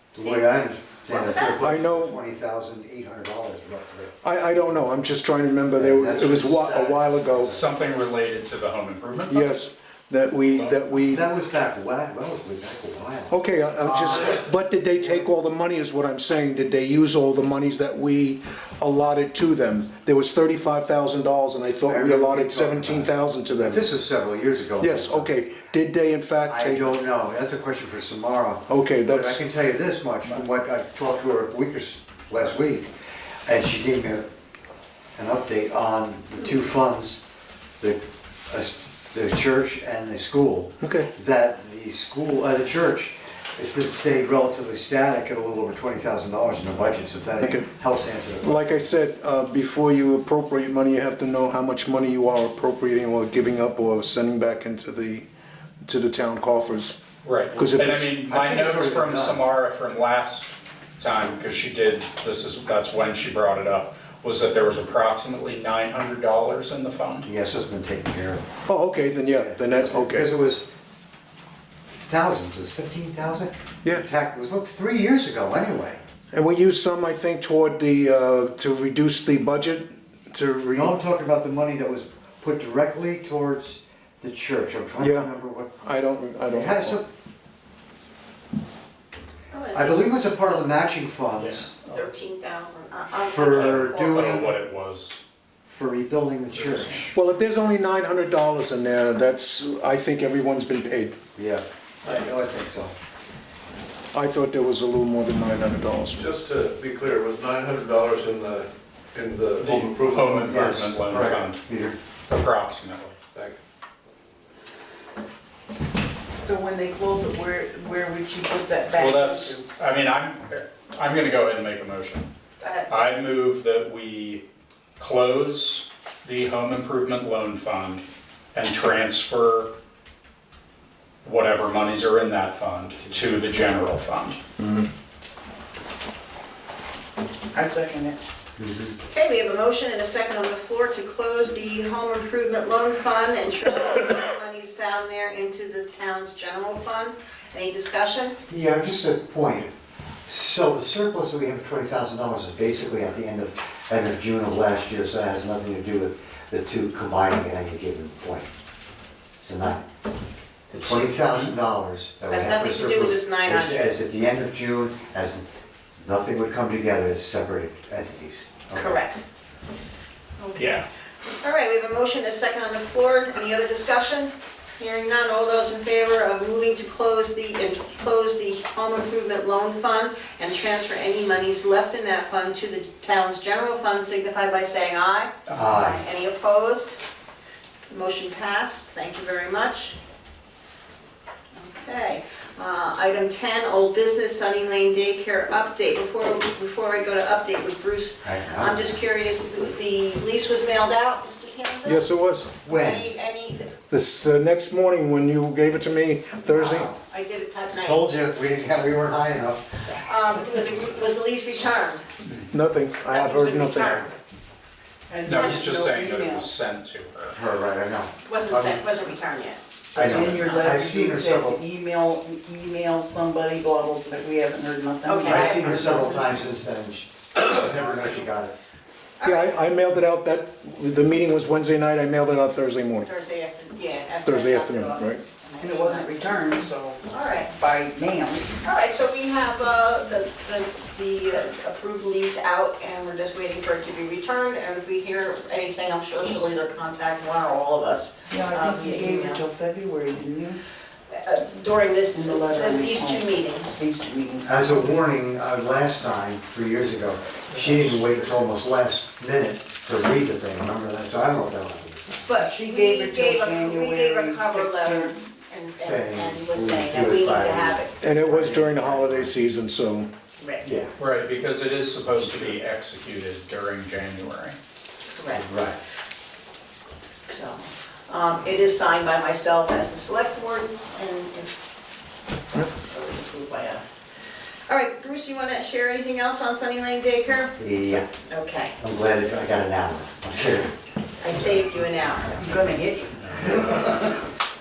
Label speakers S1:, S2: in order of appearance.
S1: The way I understand
S2: What
S1: it,
S2: was
S1: they're
S2: that?
S3: I know-
S1: putting twenty thousand eight hundred dollars roughly.
S3: I, I don't know. I'm just trying to remember. There, it was wa- a while ago.
S4: Something related to the home improvement? fund?
S3: Yes, that we, that we,
S1: That was back, wa- that was way back a while.
S3: okay, I- I'm
S1: Uh,
S3: just, but did they take all the money is what I'm saying. Did they use all the monies that we allotted to them? There was thirty-five thousand dollars and I thought we allotted seventeen thousand to them.
S1: This is several years ago.
S3: Yes, okay. Did they in fact
S1: I
S3: take?
S1: don't know, that's a question for Samara.
S3: Okay,
S1: But I
S3: that's-
S1: can tell you this much, from what I talked to her a week or s- last week, and she gave me a- an update on the two funds, the, uh, s- the church and the school.
S3: Okay.
S1: That the school, uh, the church, has been stayed relatively static at a little over twenty thousand dollars in the budget, so if
S3: Okay.
S1: that helps answer the question.
S3: Like I said, uh, before you appropriate money, you have to know how much money you are appropriating or giving up or sending back into the, to the town coffers.
S4: Right,
S3: 'Cause if
S4: and I
S3: it's-
S4: mean, my
S1: I think it's
S4: notes
S1: already
S4: from
S1: done.
S4: Samara from last time, because she did, this is, that's when she brought it up, was that there was approximately nine hundred dollars in the fund.
S1: Yes, it's been taken care of.
S3: Oh, okay, then yeah, then that,
S1: Because
S3: okay.
S1: it was thousands, it was fifteen thousand?
S3: Yeah.
S1: Tax, it was, look, three years ago anyway.
S3: And we use some, I think, toward the, uh, to reduce the budget, to re,
S1: No, I'm talking about the money that was put directly towards the church, I'm trying to
S3: Yeah.
S1: remember what.
S3: I don't, I don't.
S1: It has some,
S2: was
S1: I
S2: it?
S1: believe it was a part of the matching funds
S2: Thirteen thousand.
S1: For
S4: I don't
S1: doing-
S4: know what it was.
S1: for rebuilding the church.
S3: Well, if there's only nine hundred dollars in there, that's, I think everyone's been paid.
S1: Yeah, I, I think so.
S3: I thought there was a little more than nine hundred dollars.
S5: Just to be clear, it was nine hundred dollars in the, in the
S4: The
S5: home
S4: home
S5: improvement?
S1: Yes,
S4: improvement loan
S1: right,
S4: fund,
S1: Peter.
S4: approximately.
S5: Thank you.
S6: So when they close it, where, where would you put that back?
S4: Well, that's, I mean, I'm, I'm gonna go ahead and make a motion.
S2: Uh,
S4: I move that we close the home improvement loan fund and transfer whatever monies are in that fund to the general fund.
S6: I second it.
S2: Okay, we have a motion and a second on the floor to close the home improvement loan fund and transfer the monies down there into the town's general fund. Any discussion?
S1: Yeah, just a point. So the surplus that we have, twenty thousand dollars, is basically at the end of, end of June of last year, so it has nothing to do with the two combining at any given point. So not, the twenty thousand dollars that we
S2: Has
S1: have for
S2: nothing to do with
S1: surplus.
S2: this nine
S1: is-
S2: hundred.
S1: Is at the end of June, as nothing would come together as separate entities. Okay.
S2: Correct.
S4: Yeah.
S2: All right, we have a motion and a second on the floor. Any other discussion? Hearing none, all those in favor of moving to close the, and to close the home improvement loan fund and transfer any monies left in that fund to the town's general fund signify by saying aye.
S1: Aye.
S2: Any opposed? Motion passed, thank you very much. Okay, uh, item 10, old business, Sunny Lane Daycare update. Before, before I go to update with Bruce,
S1: I know.
S2: I'm just curious, the the lease was mailed out, Mr. Tanza?
S3: Yes, it was.
S1: When?
S2: Any, any,
S3: This, uh, next morning when you gave it to me, Thursday,
S2: I did it that night.
S1: Told you, we didn't have, we weren't high enough.
S2: Um, Was it- was the lease returned?
S3: nothing. I have heard nothing.
S2: Returned.
S4: No, he's just saying that it was sent to her.
S1: Her, right, I know.
S2: Wasn't sent, wasn't returned yet.
S1: I know.
S6: In your letter,
S1: I've seen her
S6: you said
S1: several,
S6: to email, email somebody, blah, blah, but we haven't heard nothing.
S2: Okay.
S1: I've seen her several times since then, she, never know she got it.
S3: Yeah, I, I mailed it out that, the meeting was Wednesday night, I mailed it out Thursday morning,
S2: Thursday afternoon, yeah. after I
S3: Thursday
S2: dropped it
S3: afternoon,
S2: off.
S3: right?
S6: And it wasn't returned, so
S2: All right.
S6: by mail.
S2: All right, so we have uh, the the- the uh, approved lease out, and we're just waiting for it to be returned, and if we hear anything, I'm sure she'll either contact one or all of us.
S6: Yeah, I
S2: um,
S6: think you
S2: via
S6: uh, gave it
S2: email.
S6: till February, didn't you?
S2: Uh, During this,
S6: In the letter.
S2: this- these two meetings.
S6: These two meetings.
S1: As a warning, uh, last time, three years ago, she didn't wait until almost last minute to read the thing, remember that? So I don't know if that was.
S2: But
S6: She
S2: we
S6: gave it till
S2: gave a- We gave a
S6: January
S2: cover letter
S6: 16th.
S2: and
S1: Saying
S2: and- and was
S1: we
S2: saying
S1: do
S2: that
S1: it
S2: we need to
S1: by-
S2: have it.
S3: And it was during the holiday season, so,
S2: Right.
S1: Yeah,
S4: Right, because it is supposed to be executed during January.
S2: Correct.
S1: right.
S2: So, um, It is signed by myself as the select board, and if it was approved by us. All right, Bruce, you want to share anything else on Sunny Lane Daycare?
S1: Yeah,
S2: Okay,
S1: I'm glad I got an hour. I'm kidding.
S2: I saved you an hour.
S6: I'm gonna hit you.
S4: No